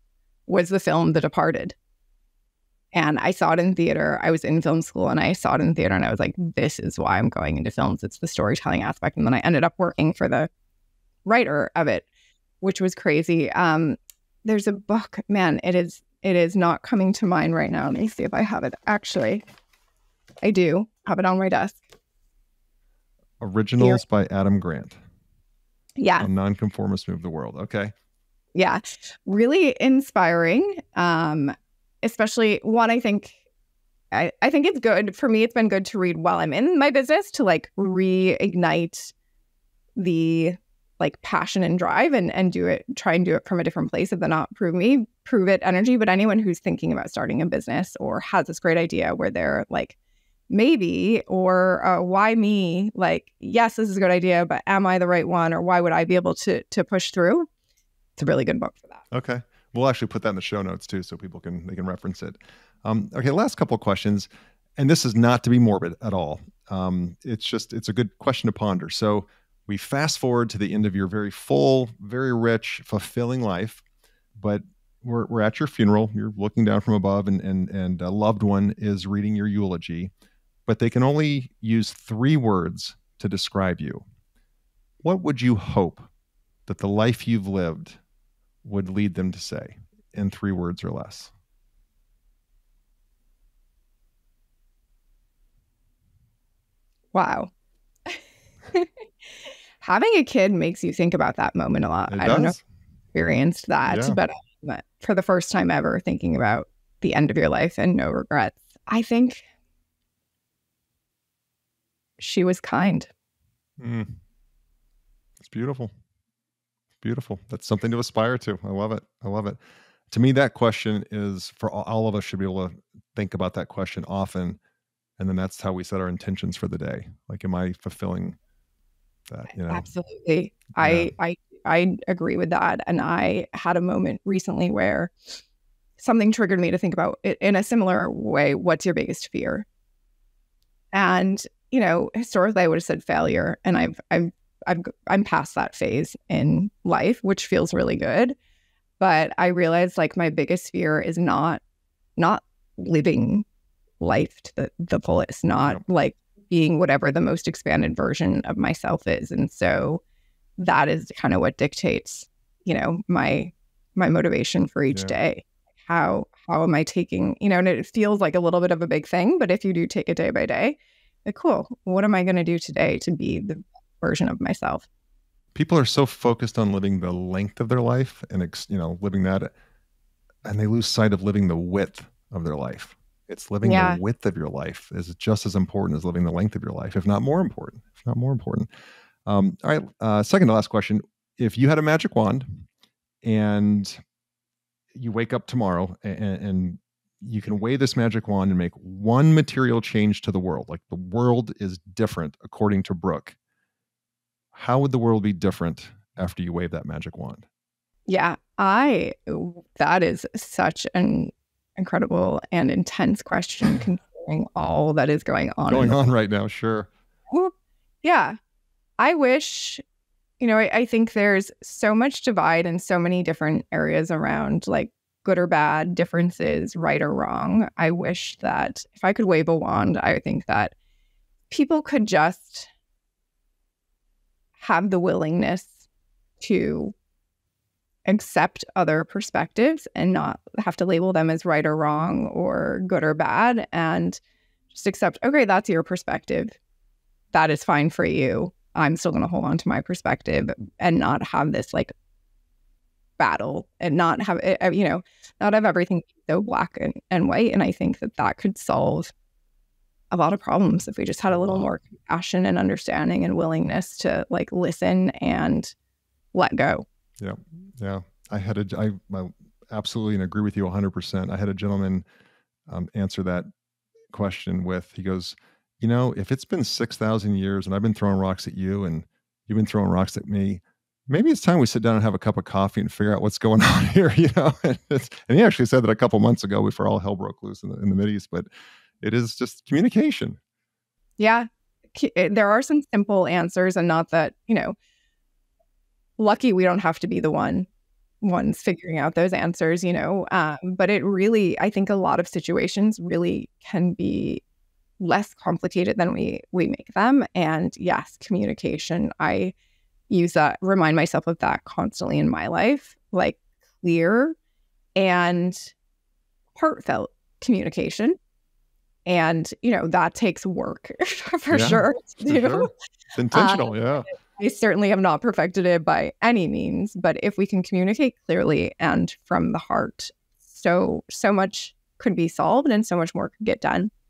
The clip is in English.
was the film The Departed. And I saw it in theater. I was in film school and I saw it in theater and I was like, this is why I'm going into films. It's the storytelling aspect. And then I ended up working for the writer of it, which was crazy. Um, there's a book, man, it is it is not coming to mind right now. Let me see if I have it. Actually, I do have it on my desk. Originals Here. by Adam Grant. Yeah. A nonconformist move the world. Okay. Yeah. Really inspiring. Um, especially one, I think I, I think it's good for me. It's been good to read while I'm in my business to like reignite the like passion and drive and and do it try and do it from a different place of the not prove me prove it energy. But anyone who's thinking about starting a business or has this great idea where they're like maybe or uh, why me? Like yes this is a good idea but am i the right one or why would i be able to to push through? It's a really good book for that. Okay We'll actually put that in the show notes too, so people can they can reference it. Um, okay, last couple questions, and this is not to be morbid at all. Um, it's just it's a good question to ponder. So we fast forward to the end of your very full, very rich, fulfilling life, but we're, we're at your funeral. You're looking down from above, and and and a loved one is reading your eulogy, but they can only use three words to describe you. What would you hope that the life you've lived would lead them to say in three words or less? Wow. Having a kid makes you think about that moment a lot. It I does. don't know if experienced that, yeah. but um, for the first time ever, thinking about the end of your life and no regrets. I think she was kind. Mm. It's beautiful. Beautiful. That's something to aspire to. I love it. I love it. To me, that question is for all of us should be able to think about that question often. And then that's how we set our intentions for the day. Like, am I fulfilling that? You know? Absolutely. Yeah. I, I, I agree with that. And I had a moment recently where something triggered me to think about it in a similar way. What's your biggest fear? And, you know, historically I would have said failure. And I've, I've I'm I'm past that phase in life, which feels really good. But I realized like my biggest fear is not not living life to the, the fullest, not like being whatever the most expanded version of myself is. And so that is kind of what dictates, you know, my my motivation for each yeah. day. How how am I taking, you know, and it feels like a little bit of a big thing, but if you do take it day by day, like, cool, what am I going to do today to be the version of myself? People are so focused on living the length of their life and, you know, living that, and they lose sight of living the width of their life. It's living yeah. the width of your life is just as important as living the length of your life, if not more important, if not more important. Um, all right. Uh, second to last question. If you had a magic wand and you wake up tomorrow and, and you can wave this magic wand and make one material change to the world, like the world is different according to Brooke, how would the world be different after you wave that magic wand? Yeah, I, that is such an incredible and intense question considering all that is going on. Going on right now, sure. Well, yeah. I wish, you know, I, I think there's so much divide in so many different areas around like good or bad, differences, right or wrong. I wish that if I could wave a wand, I think that people could just have the willingness to accept other perspectives and not have to label them as right or wrong or good or bad and just accept okay that's your perspective. That is fine for you. I'm still going to hold on to my perspective and not have this like battle and not have eh, eh, you know not have everything so black and, and white. And i think that that could solve a lot of problems if we just had a little more compassion and understanding and willingness to like listen and let go yeah, yeah. I had a, I, I absolutely and agree with you 100%. I had a gentleman um, answer that question with, he goes, you know, if it's been 6,000 years and I've been throwing rocks at you and you've been throwing rocks at me, maybe it's time we sit down and have a cup of coffee and figure out what's going on here, you know? and, and he actually said that a couple months ago before all hell broke loose in the, in the Mideast, but it is just communication. Yeah. Eh, there are some simple answers and not that, you know, lucky we don't have to be the one ones figuring out those answers, you know. Um, but it really, I think a lot of situations really can be less complicated than we we make them. And yes, communication. I use that, remind myself of that constantly in my life, like clear and heartfelt communication. And you know that takes work for yeah, sure. For sure. It's intentional, um, yeah. I certainly have not perfected it by any means, but if we can communicate clearly and from the heart, so so much could be solved and so much more could get done.